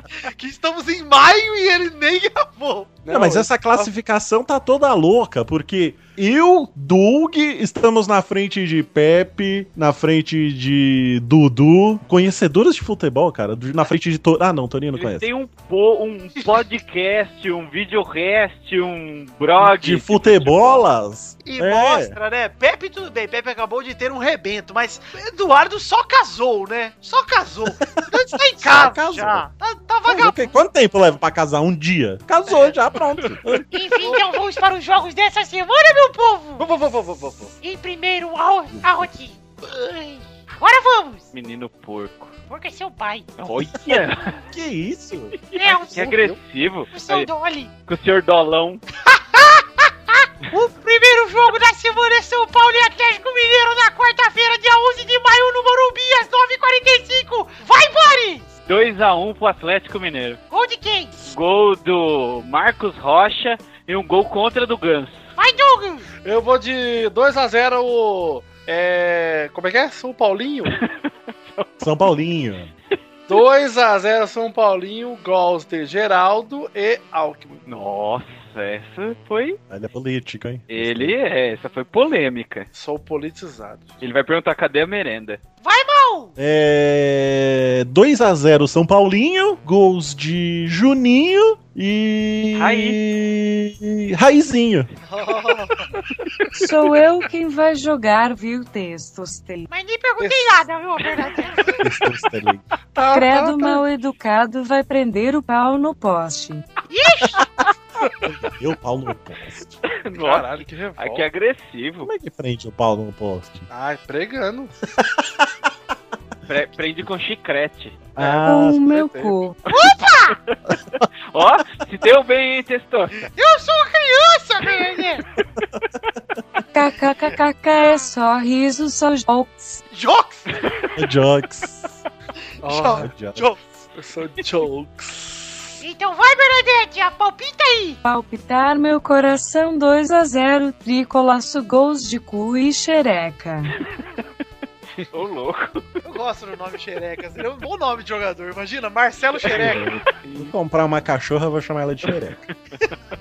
que estamos em maio e ele nem gravou. Não, mas essa classificação tá toda louca, porque eu, Doug, estamos na frente de Pepe, na frente de Dudu, conhecedores de futebol, cara, do- na frente de... To... Ah, não, Toninho não Ele conhece. tem um, po- um podcast, um videocast, um blog. De futebolas? E É. mostra, né? Pepe, tudo bem, Pepe acabou de ter um rebento, mas Eduardo só casou, né? Só casou. Antes tá em casa casou. já. Tá, tá Maluco, hein? Quanto tempo leva pra casar? Um dia? Casou já, pronto. Enfim, então vamos para os jogos dessa semana, meu povo. Vou, vou, vou, vou, vou, vou. Em primeiro, a, a Rotinha. Agora vamos. Menino porco. Porque é seu pai. Olha, que isso? É, o que seu, agressivo. o seu Aí, Dolly. com o senhor Dolão. O primeiro jogo da semana é São Paulo e Atlético Mineiro na quarta-feira, dia 11 de maio, no Morumbi, às 9h45. Vai, Boris! 2x1 pro Atlético Mineiro. Gol de quem? Gol do Marcos Rocha e um gol contra do Ganso. Vai, Doug! Eu vou de 2x0 o. É. Como é que é? São Paulinho? São Paulinho. 2x0 São Paulinho, gols de Geraldo e Alckmin. Nossa, essa foi. Ele é político, hein? Ele é, essa foi polêmica. Sou politizado. Ele vai perguntar cadê a merenda. Vai, Mal! É... 2x0 São Paulinho, gols de Juninho e... Aí. Raizinho. Sou eu quem vai jogar, viu, textos. Mas nem perguntei É. nada, viu, Bernadette? Tá, Credo mal educado vai prender o pau no poste. Eu, Paulo no poste. Caralho, que revolta. Ai, que é agressivo. Como é que prende o Paulo no poste? Ai, pregando. Pre- prende com chiclete. Ah, Com o meu cu. Ó, se deu bem, hein, testou. Eu sou criança, Bernadette! KKKKK é só riso, só jokes. Jokes? Ah, Jokes. Jo- Jokes. Eu sou jokes. Então vai, Bernadette, a palpita aí! Palpitar meu coração 2 a 0 tricolaço gols de cu e xereca. Ô, louco. Eu gosto do nome Xereca. Seria um bom nome de jogador. Imagina, Marcelo Xereca. Vou comprar uma cachorra, vou chamar ela de xereca.